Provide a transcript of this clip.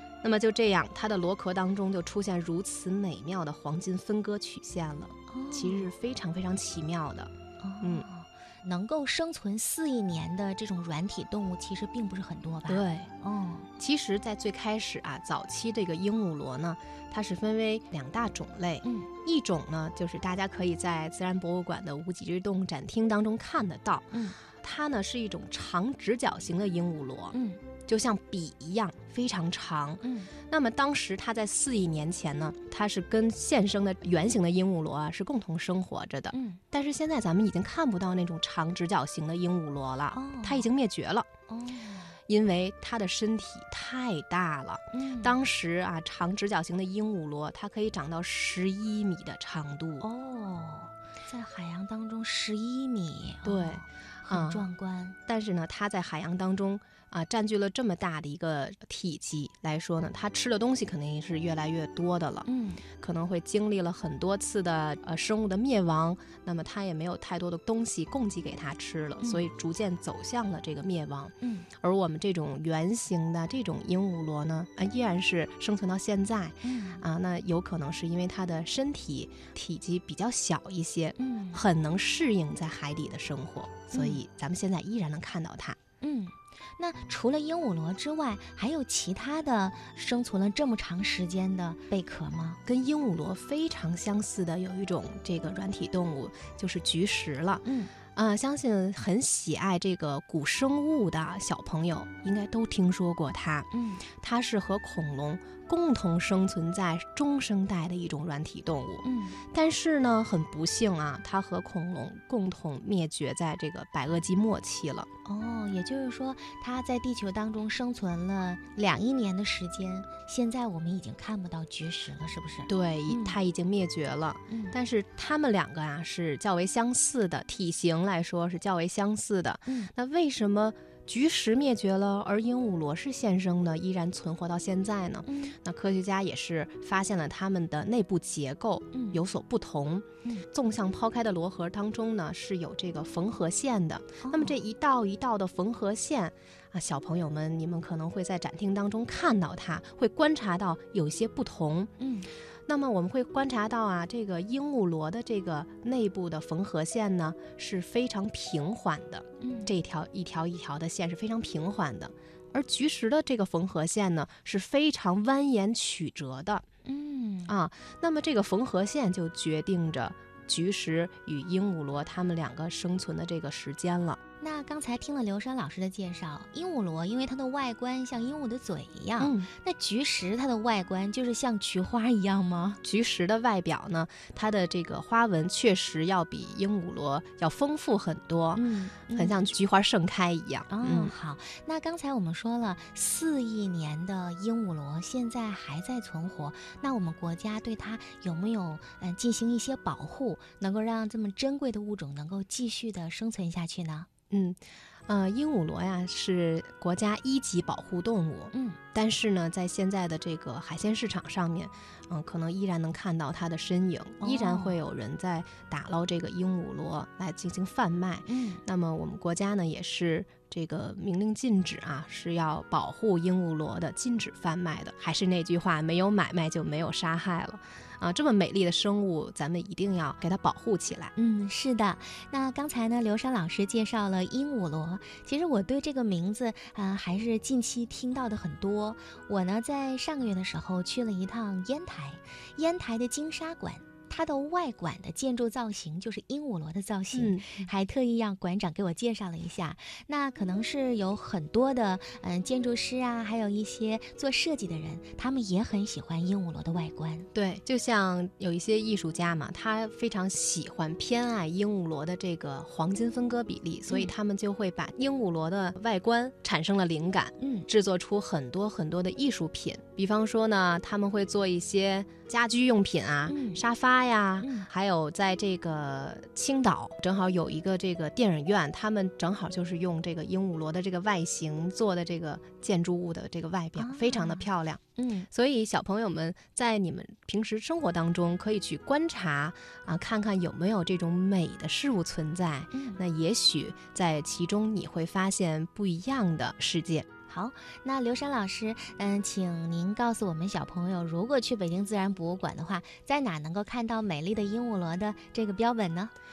那么就这样，它的螺壳当中就出现如此美妙的黄金分割曲线了，哦，其实是非常非常奇妙的。嗯嗯。能够生存四亿年的这种软体动物其实并不是很多吧？，对，哦，其实，在最开始啊，早期这个鹦鹉螺呢，它是分为两大种类，嗯一种呢就是大家可以在自然博物馆的无脊椎动物展厅当中看得到，嗯它呢是一种长直角形的鹦鹉螺，嗯就像笔一样非常长。嗯那么当时它在四亿年前呢，它是跟现生的圆形的鹦鹉螺啊是共同生活着的。嗯，但是现在咱们已经看不到那种长直角形的鹦鹉螺了，哦它已经灭绝了，哦，因为它的身体太大了。嗯当时啊，长直角形的鹦鹉螺它可以长到十一米的长度。哦，在海洋当中十一米，哦对，很啊壮观。但是呢，它在海洋当中啊，占据了这么大的一个体积来说呢，它吃的东西肯定是越来越多的了。嗯可能会经历了很多次的呃生物的灭亡，那么它也没有太多的东西供给给它吃了，嗯所以逐渐走向了这个灭亡。嗯而我们这种圆形的这种鹦鹉螺呢，啊、依然是生存到现在嗯啊，那有可能是因为它的身体体积比较小一些。嗯很能适应在海底的生活，所以咱们现在依然能看到它。嗯。那除了鹦鹉螺之外，还有其他的生存了这么长时间的贝壳吗？跟鹦鹉螺非常相似的有一种这个软体动物，就是菊石了。嗯啊，相信很喜爱这个古生物的小朋友应该都听说过它。嗯它是和恐龙共同生存在中生代的一种软体动物，嗯但是呢，很不幸啊，它和恐龙共同灭绝在这个白垩纪末期了。哦，也就是说，它在地球当中生存了两亿年的时间，现在我们已经看不到菊石了，是不是？对，已嗯它已经灭绝了。嗯但是它们两个啊是较为相似的，体型来说是较为相似的。嗯那为什么菊石灭绝了，而鹦鹉螺是现生的，依然存活到现在呢？嗯那科学家也是发现了它们的内部结构嗯有所不同。嗯纵向抛开的螺核当中呢，是有这个缝合线的。那么这哦一道一道的缝合线啊，小朋友们，你们可能会在展厅当中看到它，会观察到有一些不同。嗯那么我们会观察到啊，这个鹦鹉螺的这个内部的缝合线呢是非常平缓的，嗯这一条一条一条的线是非常平缓的，而菊石的这个缝合线呢是非常蜿蜒曲折的嗯啊。那么这个缝合线就决定着菊石与鹦鹉螺它们两个生存的这个时间了。那刚才听了刘珊老师的介绍，鹦鹉螺因为它的外观像鹦鹉的嘴一样，嗯，那菊石它的外观就是像菊花一样吗？菊石的外表呢，它的这个花纹确实要比鹦鹉螺要丰富很多，嗯，很像菊花盛开一样。哦，嗯，好，那刚才我们说了，四亿年的鹦鹉螺现在还在存活，那我们国家对它有没有嗯、呃进行一些保护，能够让这么珍贵的物种能够继续的生存下去呢？嗯，呃，鹦鹉螺呀是国家一级保护动物，嗯，但是呢，在现在的这个海鲜市场上面，嗯、可能依然能看到它的身影，依然哦会有人在打捞这个鹦鹉螺来进行贩卖。嗯那么我们国家呢，也是这个明令禁止啊，是要保护鹦鹉螺的，禁止贩卖的。还是那句话，没有买卖就没有杀害了啊！这么美丽的生物，咱们一定要给它保护起来。嗯，是的。那刚才呢，刘珊老师介绍了鹦鹉螺，其实我对这个名字啊、呃还是近期听到的很多。我呢，在上个月的时候去了一趟烟台，烟台的金沙馆。它的外馆的建筑造型就是鹦鹉螺的造型，嗯，还特意让馆长给我介绍了一下。那可能是有很多的嗯、呃建筑师啊，还有一些做设计的人，他们也很喜欢鹦鹉螺的外观。对，就像有一些艺术家嘛，他非常喜欢偏爱鹦鹉螺的这个黄金分割比例，所以嗯他们就会把鹦鹉螺的外观产生了灵感，嗯制作出很多很多的艺术品。比方说呢，他们会做一些家居用品啊，嗯沙发呀。嗯还有，在这个青岛，正好有一个这个电影院，他们正好就是用这个鹦鹉螺的这个外形做的这个建筑物的这个外表，非常的啊漂亮。嗯所以，小朋友们在你们平时生活当中，可以去观察啊，看看有没有这种美的事物存在。嗯那也许在其中你会发现不一样的世界。好，那刘珊老师，嗯，请您告诉我们小朋友，如果去北京自然博物馆的话，在哪能够看到美丽的鹦鹉螺的这个标本呢？